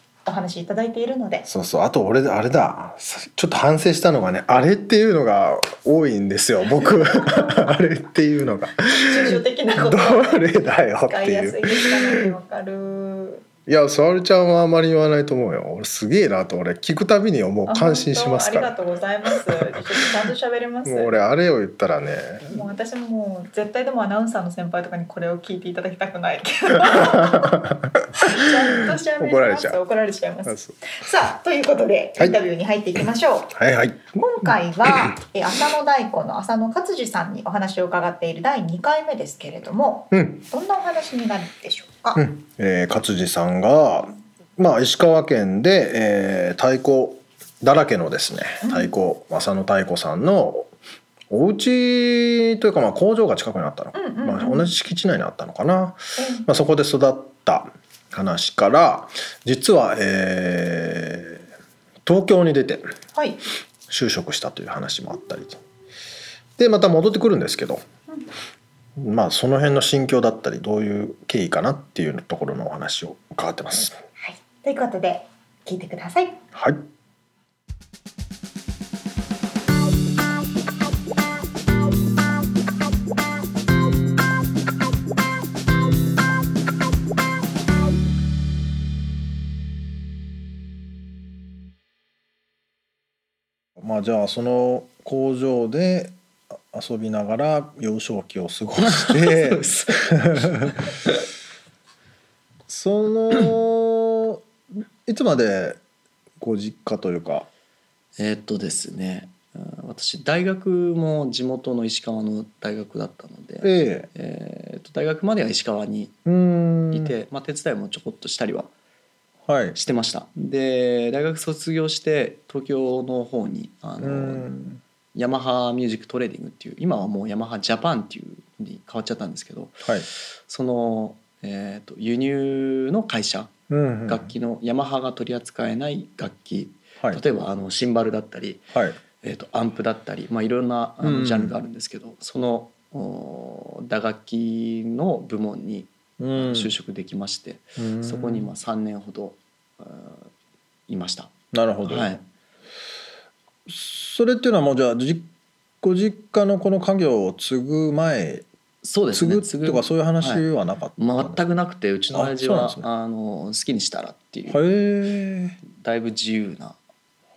お話しいただいているのでそうそう、あと俺、あれだ。さちょっと反省したのがね、あれっていうのが多いんですよ。 僕、あれっていうのが。抽象的なことをどれだよっ使ていいやうす。いですかねわかるいや、沙織ちゃんはあまり言わないと思うよ。俺すげえなと、俺聞くたびに思う。あ感心しますか本ら。当ありがとうございますちょっとちゃんと喋れますもう俺あれを言っ たらね。もう私ももう絶対でもアナウンサーの先輩とかにこれを聞いていただきたくない けどちゃんと喋り怒られまちすゃう怒られちゃいまあすそうさあということでイはいンタビューに入っていきましょう、はいはい。今回はえ浅野大子の浅野勝次さんにお話を伺っている第2回目ですけれどもうん。どんなお話になるでしょうか。うん。えー勝地さんが、まあ、石川県で、えー太鼓だらけのですね、太鼓、浅野太鼓さんのお家というか、まあ、工場が近くにあったの。うんうんうんまあ、同じ敷地内にあったのかな。えまあ、そこで育った話から実は、えー東京に出てはい。就職したという話もあったりとでまた戻ってくるんですけど、まあその辺の心境だったりどういう経緯かなっていうところのお話を伺ってます。はい、ということで聞いてください。はいまあじゃあその工場であ遊びながら幼少期を過ごして そのいつまでご実家というかえーっとですねうん私大学も地元の石川の大学だったので、ええーっと大学までは石川にえうんいて、まあ、手伝いもちょこっとしたりははいしてましたで大学卒業して東京の方にあうのんヤマハミュージックトレーディングっていう今はもうヤマハジャパンっていうのに変わっちゃったんですけどはい、その、えー、と輸入の会社うん楽器のヤマハが取り扱えない楽器はい例えばあのシンバルだったり、はいえー、とアンプだったり、まあ、いろんなあうんのジャンルがあるんですけど、そのお打楽器の部門にうん就職できまして、うんそこにまあ3年ほど、あーいました。なるほど、はい、それっていうのはもうじゃあじご実家のこの家業を継ぐ前そうです継ねぐとかそういう話はなかったの、全くなくてうちの親父あはそあ、うの好きにしたらっていう、へえだいぶ自由な、